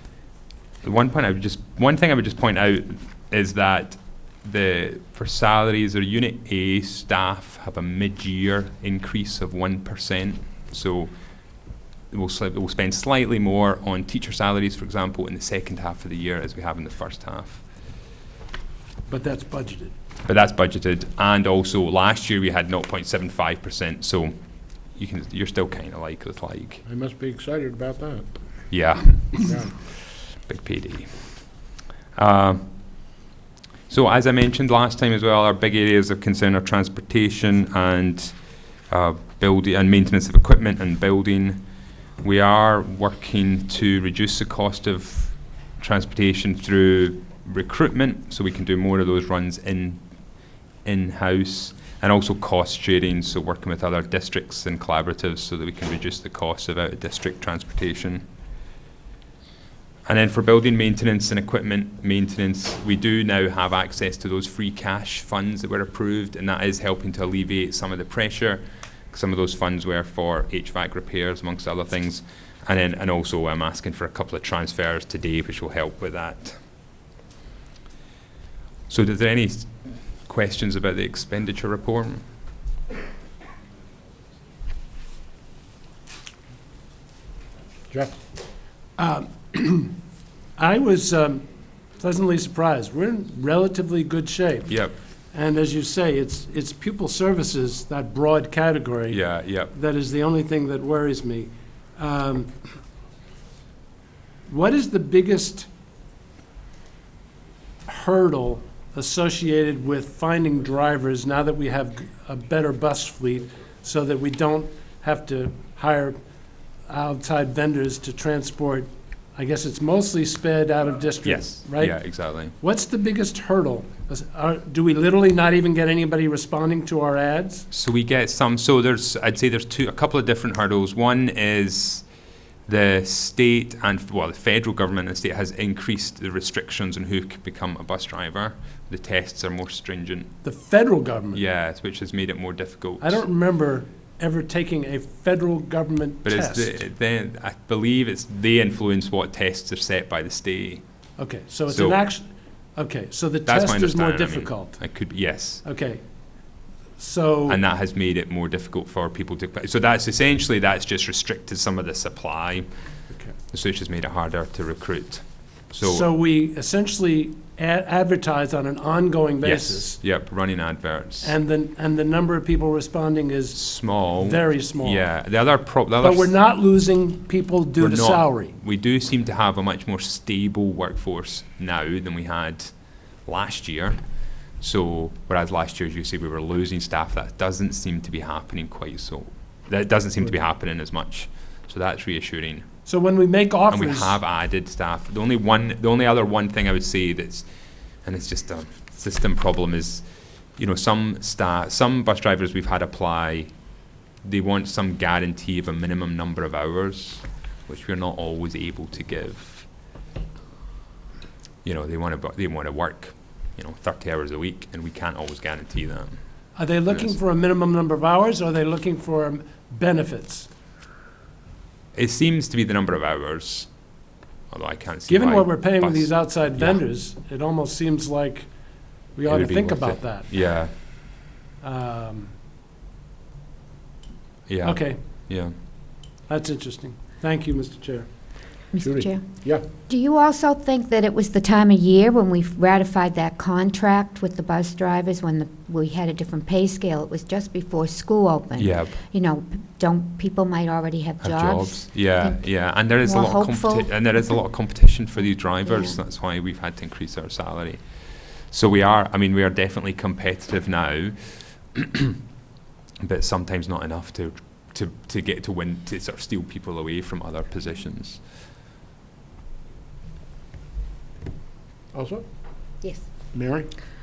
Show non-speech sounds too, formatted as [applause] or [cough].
The one point I would just, one thing I would just point out is that the, for salaries, our Unit A staff have a mid-year increase of one percent. So we'll, sli- we'll spend slightly more on teacher salaries, for example, in the second half of the year as we have in the first half. But that's budgeted. But that's budgeted, and also last year we had 0.75%, so you can, you're still kind of like with like, I must be excited about that. yeah, Yeah. big PD. Um, So as I mentioned last time as well, our big areas of concern are transportation and uh, building and maintenance of equipment and building. We are working to reduce the cost of transportation through recruitment, so we can do more of those runs in in-house, and also cost sharing, so working with other districts and collaboratives so that we can reduce the cost of out-of-district transportation. And then for building maintenance and equipment maintenance, we do now have access to those free cash funds that were approved, and that is helping to alleviate some of the pressure. Some of those funds were for HVAC repairs, amongst other things. And then, and also I'm asking for a couple of transfers today, which will help with that. So is there any s- questions about the expenditure report? Jeff? I was um, pleasantly surprised. We're in relatively good shape. Yep, And as you say, it's, it's pupil services, that broad category. yeah, yep. That is the only thing that worries me. Um, What is the biggest hurdle associated with finding drivers now that we have a better bus fleet so that we don't have to hire outside vendors to transport? I guess it's mostly sped out of district, Yes, right? yeah, exactly. What's the biggest hurdle? Is- are- Do we literally not even get anybody responding to our ads? So we get some. So there's, I'd say there's two, a couple of different hurdles. One is the state and well, the federal government and state has increased the restrictions on who could become a bus driver. The tests are more stringent. The federal government? Yeah, which has made it more difficult. I don't remember ever taking a federal government But it's test. the, then I believe it's they influence what tests are set by the state. Okay, so it's So- an action, okay, so the That's my test is more understanding, I mean. difficult. I could yes. Okay, so, and that has made it more difficult for people to. So that's essentially that's just restricted some of the supply, Okay. so it's just made it harder to recruit. So, so we essentially a- advertise on an ongoing yes, basis. yep, running adverts. And then, and the number of people responding is small. very small. Oh, Yeah, the other pro. The other But we're s- not losing people due we're to not. salary. We do seem to have a much more stable workforce now than we had last year. So whereas last year, as you say, we were losing staff, that doesn't seem to be happening quite so. That doesn't seem to be happening as much. So that's reassuring. So when we make and offers. we have added staff. The only one, the only other one thing I would say that's, and it's just a system problem is, you know, some staff, some bus drivers we've had apply, they want some guarantee of a minimum number of hours, which we're not always able to give. You know, they want to, they want to work, you know, thirty hours a week, and we can't always guarantee that. Are they looking Yes. for a minimum number of hours, or are they looking for um, benefits? It seems to be the number of hours, although I can't see Given why what we're paying with bus- these outside yeah. vendors, it almost seems like we It ought would to be think worth about it. that. Yeah, Um, yeah. Okay, Yeah. that's interesting. Thank you, Mr. Chair. Judy. Mr. Chair, Yeah. do you also think that it was the time of year when we ratified that contract with the bus drivers, when the- we had a different pay scale? It was just before school opened. Yeah, You know, p- don't, people might already have have jobs. jobs. Yeah, yeah, and there is a more lot of competi- hopeful. and there is a lot of competition for these drivers. Yeah. That's why we've had to increase our salary. So we are. I mean, we are definitely competitive now, [clears throat] but sometimes not enough to to to get to win to sort of steal people away from other positions. Also? Yes. Mary?